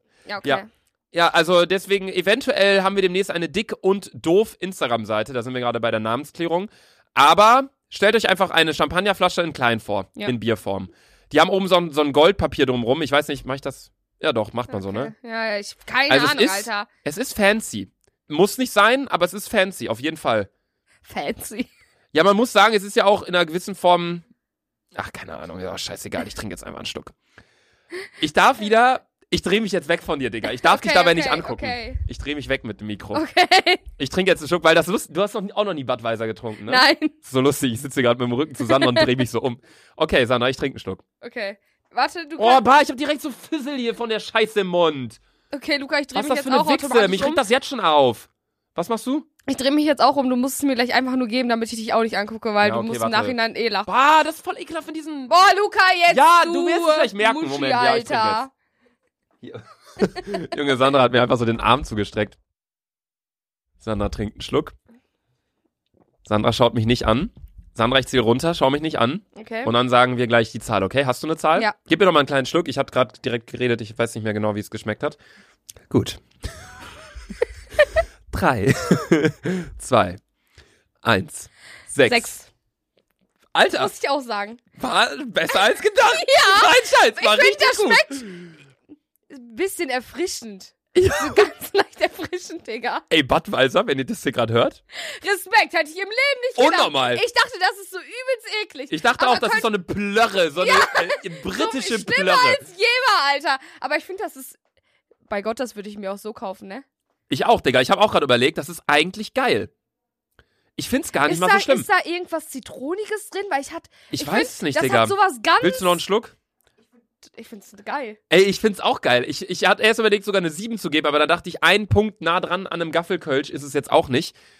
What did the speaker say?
Ja, okay. Ja. Ja, also deswegen, eventuell haben wir demnächst eine dick und doof Instagram-Seite. Da sind wir gerade bei der Namensklärung. Aber stellt euch einfach eine Champagnerflasche in klein vor, Ja. in Bierform. Die haben oben so ein, so ein Goldpapier drumrum. Ich weiß nicht, mach ich das? Ja, doch, macht man so, ne? Ja, ja, ich, keine Also es Ahnung, ist- Alter. Es ist fancy. Muss nicht sein, aber es ist fancy, auf jeden Fall. Fancy. Ja, man muss sagen, es ist ja auch in einer gewissen Form. Ach, keine Ahnung, ja, scheißegal, ich trinke jetzt einfach einen Schluck. Ich darf wieder. Ich drehe mich jetzt weg von dir, Digga. Ich darf dich Okay, dabei okay, nicht angucken. okay. Ich drehe mich weg mit dem Mikro. Okay, Ich trinke jetzt einen Schluck, weil das Lust, du hast noch, nie- auch noch nie Budweiser getrunken, ne? nein. Das ist so lustig, ich sitze hier gerade mit dem Rücken zusammen und drehe mich so um. Okay, Sandra, ich trinke einen Schluck. Okay. Warte, du Oh, kannst. bah, ich hab direkt so Fissel hier von der Scheiße im Mund. Okay, Luca, ich drehe Was ist mich das jetzt für eine auch Wichse? automatisch Mich um. regt das jetzt schon auf. Was machst du? Ich drehe mich jetzt auch um. Du musst es mir gleich einfach nur geben, damit ich dich auch nicht angucke, weil Ja, du okay, musst warte. im Nachhinein eh lachen. Bah, das ist voll ekelhaft in diesen... Boah, Luca, jetzt Ja, du, äh, du wirst es gleich merken. Muschi, Moment, ja, ich Alter. trinke Junge, Sandra hat mir einfach so den Arm zugestreckt. Sandra trinkt einen Schluck. Sandra schaut mich nicht an. Sandra, ich ziehe runter, schau mich nicht an. Okay. Und dann sagen wir gleich die Zahl, okay? Hast du eine Zahl? Ja. Gib mir noch mal einen kleinen Schluck. Ich habe gerade direkt geredet. Ich weiß nicht mehr genau, wie es geschmeckt hat. Gut. Drei. Zwei. Eins. Sechs. Sechs. Alter, Muss ich auch sagen. war besser als gedacht. ja. Kein Scheiß, war ich richtig finde, das gut. schmeckt ein bisschen erfrischend. So ganz leicht erfrischend, Digga. Ey, Budweiser, wenn ihr das hier gerade hört. Respekt, hätte ich im Leben nicht gedacht. Unnormal. Ich dachte, das ist so übelst eklig. Ich dachte Aber auch, das ist so eine Plörre, so eine äh, britische so schlimmer Plörre. als Jeber, Alter. Aber ich finde, das ist. Bei Gott, das würde ich mir auch so kaufen, ne? Ich auch, Digga. Ich habe auch gerade überlegt, das ist eigentlich geil. Ich find's gar nicht Ist mal da, so schlimm. ist da irgendwas Zitroniges drin? Weil ich hat. ich, ich weiß find, es nicht, das Digga. Hat sowas ganz, Willst du noch einen Schluck? ich find's geil. Ey, ich find's auch geil. Ich, ich hatte erst überlegt, sogar eine 7 zu geben, aber da dachte ich, ein Punkt nah dran an einem Gaffelkölsch ist es jetzt auch nicht.